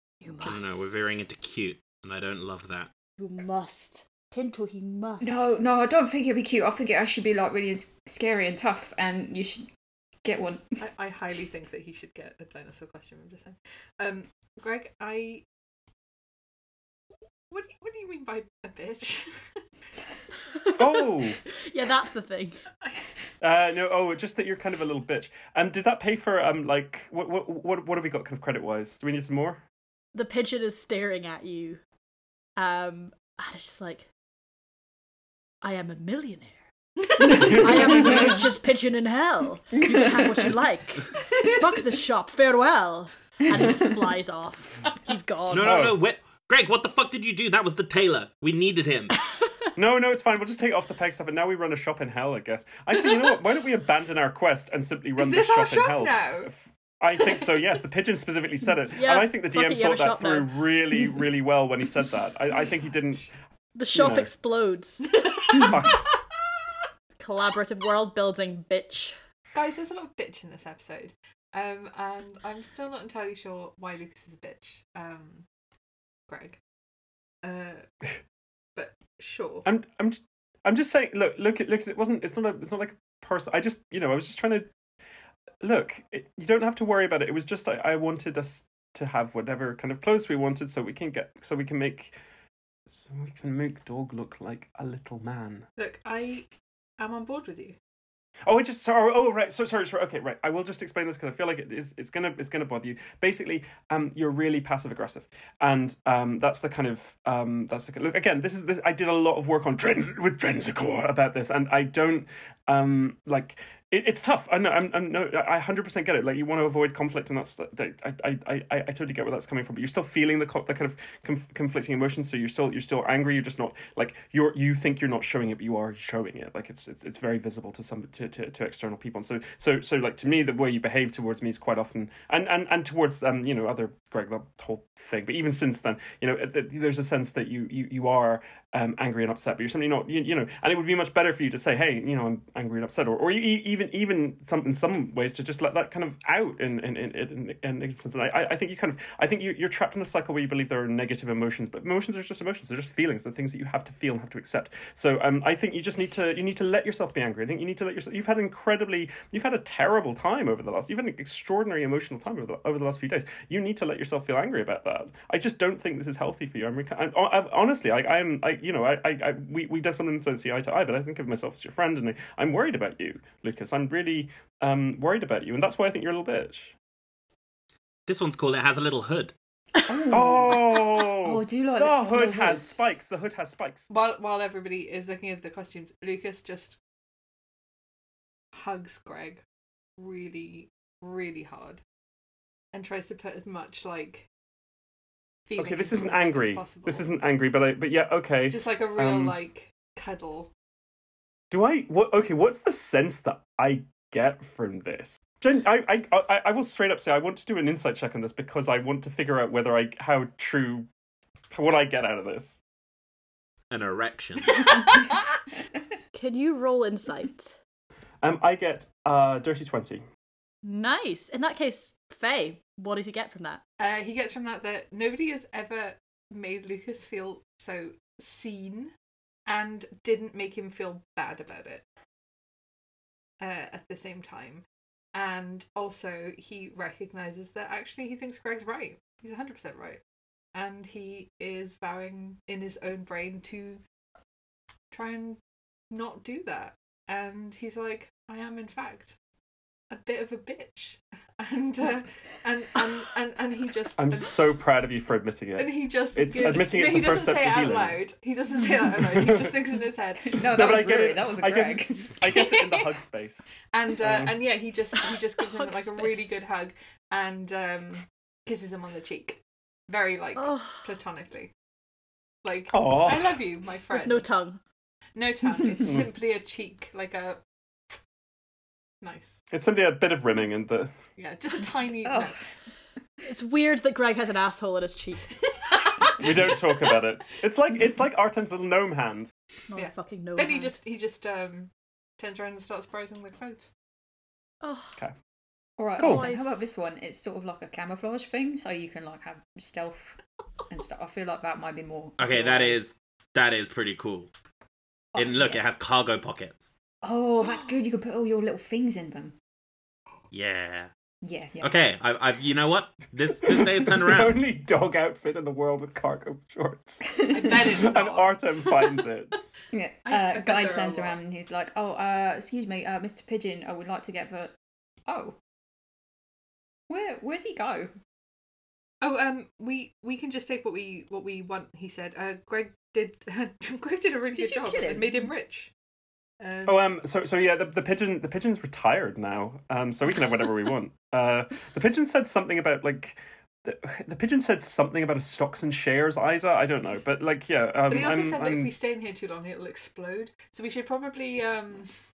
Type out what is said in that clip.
You I must. don't know. We're veering into cute, and I don't love that. You must. Pinto, he must. No, no, I don't think it'd be cute. I think it actually be like really s- scary and tough, and you should get one. I, I highly think that he should get a dinosaur costume. I'm just saying. Um, Greg, I. What do you, what do you mean by a bitch? Oh. Yeah, that's the thing. Uh, no, oh, just that you're kind of a little bitch. Um, did that pay for um, like what what what what have we got kind of credit wise? Do we need some more? The pigeon is staring at you. Um, and it's just like, I am a millionaire. I am the richest pigeon in hell. You can have what you like. Fuck the shop. Farewell. And he just flies off. He's gone. No, no, no. no. Wait. Greg, what the fuck did you do? That was the tailor. We needed him. No, no, it's fine. We'll just take it off the peg stuff, and now we run a shop in hell, I guess. Actually, you know what? Why don't we abandon our quest and simply run this the shop our shop in hell? now? F- I think so. Yes, the pigeon specifically said it, Yeah, and I think the fuck DM it, you have a thought that shop through now. really, really well when he said that. I, I think he didn't. The shop know. explodes. Fuck. Collaborative world building, bitch. Guys, there's a lot of bitch in this episode. Um, and I'm still not entirely sure why Lucas is a bitch. Um, Greg. Uh, but sure. I'm, I'm, j- I'm just saying. Look, look, it- look. It wasn't. It's not. A, it's not like a person. I just, you know, I was just trying to. Look, it, you don't have to worry about it. It was just I, I wanted us to have whatever kind of clothes we wanted, so we can get, so we can make, so we can make dog look like a little man. Look, I am on board with you. Oh, I just sorry. Oh, right. So sorry, sorry. Okay, right. I will just explain this because I feel like it is. It's gonna. It's gonna bother you. Basically, um, you're really passive aggressive, and um, that's the kind of um, that's the look. Again, this is this. I did a lot of work on trends with Drensicore about this, and I don't um like. It, it's tough. I know. I'm, I'm no. I hundred percent get it. Like you want to avoid conflict, and that's. That, I, I, I, I totally get where that's coming from. But you're still feeling the, co- the kind of conf- conflicting emotions. So you're still you're still angry. You're just not like you're you think you're not showing it, but you are showing it. Like it's it's, it's very visible to some to, to, to external people. And so so so like to me, the way you behave towards me is quite often, and and and towards um you know other Greg that whole thing. But even since then, you know it- it- there's a sense that you you you are um, angry and upset, but you're simply not, you, you know, and it would be much better for you to say, hey, you know, I'm angry and upset, or, or you, e- even even some in some ways to just let that kind of out in in in in, in instance. And I- I, I think you kind of, I think you you're trapped in a cycle where you believe there are negative emotions, but emotions are just emotions. They're just feelings. They're things that you have to feel and have to accept. So um, I think you just need to you need to let yourself be angry. I think you need to let yourself. You've had incredibly, you've had a terrible time over the last. You've had an extraordinary emotional time over the, over the last few days. You need to let yourself feel angry about that. I just don't think this is healthy for you. I'm, rec- I'm, I'm honestly, I, I'm, I, you know, I, I, I we, we don't sometimes don't see eye to eye, but I think of myself as your friend, and I, I'm worried about you, Lucas. I'm really um worried about you, and that's why I think you're a little bitch. This one's called It Has a Little Hood. Oh, Oh, do you like the the- hood the has hoods? spikes. The hood has spikes. While while everybody is looking at the costumes, Lucas just hugs Greg really, really hard, and tries to put as much like. Feeling Okay, this into isn't Greg as angry. possible. This isn't angry, but I, but yeah, okay. just like a real um, like cuddle. Do I what? Okay, what's the sense that I get from this? Jen, I, I, I, I will straight up say I want to do an insight check on this because I want to figure out whether I how true what I get out of this. An erection. Can you roll insight? Um, I get uh dirty twenty. Nice. In that case, Faye, what does he get from that? Uh, he gets from that that nobody has ever made Lucas feel so seen and didn't make him feel bad about it uh, at the same time. And also, he recognizes that actually he thinks Greg's right. He's 100% right. And he is vowing in his own brain to try and not do that. And he's like, I am, in fact, a bit of a bitch. And, uh, and, and, and, and he just. I'm and- so proud of you for admitting and it. he just It's- gives- admitting it's no, he the first doesn't step say to it out healing. loud. He doesn't say it out loud. He just thinks in his head. No, oh, that No, but was I get Rory, it. That was a I get Greg. I get it in the hug space. And uh, Um, and yeah, he just he just gives him Hug like a really space. good hug and um, kisses him on the cheek, very like Oh, platonically. Like Aw. I love you, my friend. there's no tongue. no tongue. It's simply a cheek, like a nice. It's simply a bit of rimming and the Yeah, just a tiny. Oh. no. It's weird that Greg has an asshole in his cheek. we don't talk about it. It's like it's like Artem's little gnome hand. It's not Yeah. a fucking no. Then he hand. just he just um turns around and starts browsing the clothes. Oh, All right. Cool. Also, how Nice. about this one? It's sort of like a camouflage thing, so you can like have stealth and stuff. I feel like that might be more. Okay, that is that is pretty cool. Oh, and look, yeah. it has cargo pockets. Oh, that's good. You can put all your little things in them. Yeah. Yeah. yeah. Okay, I've, I've you know what? This this day has turned the around. only dog outfit in the world with cargo shorts. I bet it's and not. Artem finds it. Yeah. I- I Uh, bet guy there are a turns lot. around and he's like, "Oh, uh, excuse me, uh, Mr. Pigeon. I would like to get the. Oh, where where'd he go? Oh, um, we we can just take what we what we want. He said. Uh, Greg did. Greg did a really Did good you job. kill It him? made him rich. Um, Oh, um, so so yeah, the, the pigeon the pigeon's retired now, um, so we can have whatever we want. Uh, the pigeon said something about like. The, the pigeon said something about a stocks and shares, Isa. I don't know, but like, yeah. Um, but he also I'm- said that I'm- if we stay in here too long, it'll explode. So we should probably. Um,